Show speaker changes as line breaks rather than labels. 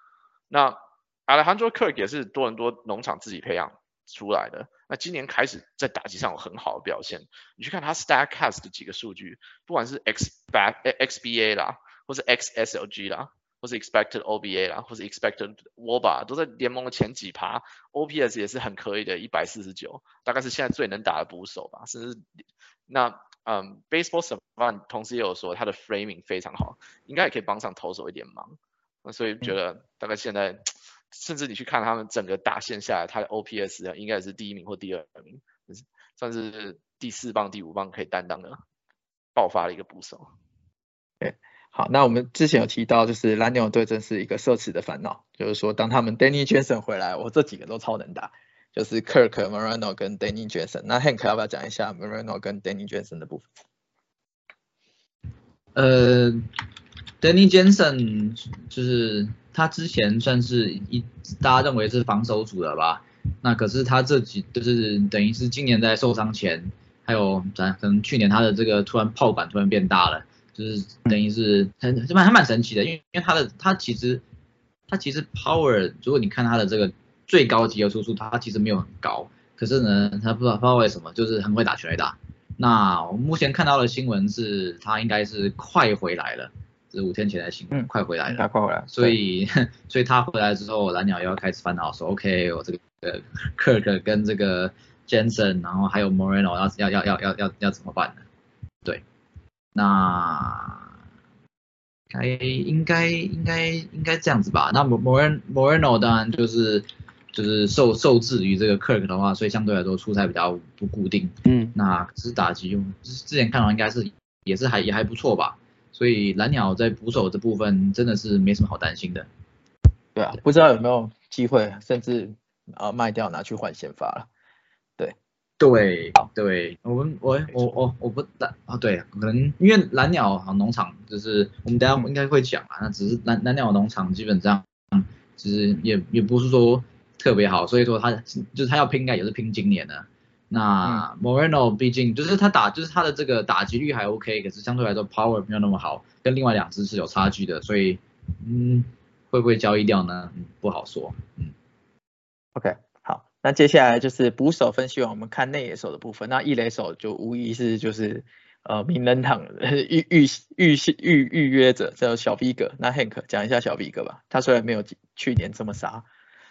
那 Alejandro Kirk 也是多伦多农场自己培养出来的，那今年开始在打击上有很好的表现。你去看他 Statcast 的几个数据，不管是 XBA XBA 啦，或是 XSLG 啦。或是 expected OBA 啦，或是 expected WOBA 都在联盟的前几趴，OPS 也是很可以的，一百四十九，大概是现在最能打的捕手吧。甚至那嗯，Baseball Savant 同时也有说他的 framing 非常好，应该也可以帮上投手一点忙。那所以觉得大概现在，甚至你去看他们整个打线下来，他的 OPS 应该也是第一名或第二名，算是第四棒、第五棒可以担当的爆发的一个捕手。
好，那我们之前有提到，就是蓝鸟队真是一个奢侈的烦恼，就是说当他们 Danny Jensen 回来，我这几个都超能打，就是 Kirk、Moreno 跟 Danny Jensen。那 Hank 要不要讲一下 Moreno 跟 Danny Jensen 的部分？
呃，Danny Jensen 就是他之前算是一大家认为是防守组的吧，那可是他这几就是等于是今年在受伤前，还有咱可能去年他的这个突然炮管突然变大了。就是等于是很蛮还蛮神奇的，因为因为他的他其实他其实 power，如果你看他的这个最高级的输出，他其实没有很高，可是呢，他不知道不知道为什么，就是很会打全垒打。那我目前看到的新闻是，他应该是快回来了，是五天前的新闻，快回来了，
快回来。
所以 所以他回来之后，蓝鸟又要开始烦恼说，OK，我这个 Kirk 跟这个 Jensen，然后还有 Moreno 要要要要要要怎么办呢？对。那该应该应该应该这样子吧。那 Moreno Moreno 当然就是就是受受制于这个 Kirk 的话，所以相对来说出赛比较不固定。嗯。那只是打击用，之前看到应该是也是还也还不错吧。所以蓝鸟在捕手这部分真的是没什么好担心的。
对啊，不知道有没有机会，甚至啊卖掉拿去换先发了。
对，对我们我我我我不蓝啊，对，可能因为蓝鸟农场就是我们等下应该会讲啊，那只是蓝蓝鸟农场基本上其实也也不是说特别好，所以说他就是他要拼应该也是拼今年的。那 Moreno 毕竟就是他打就是他的这个打击率还 OK，可是相对来说 power 没有那么好，跟另外两只是有差距的，所以嗯，会不会交易掉呢？不好说。嗯
，OK，好，那接下来就是捕手分析完，我们看内野手的部分。那一垒手就无疑是就是呃名人堂预预预预预约者叫小 V 哥。那 Hank 讲一下小 V 哥吧，他虽然没有去年这么杀，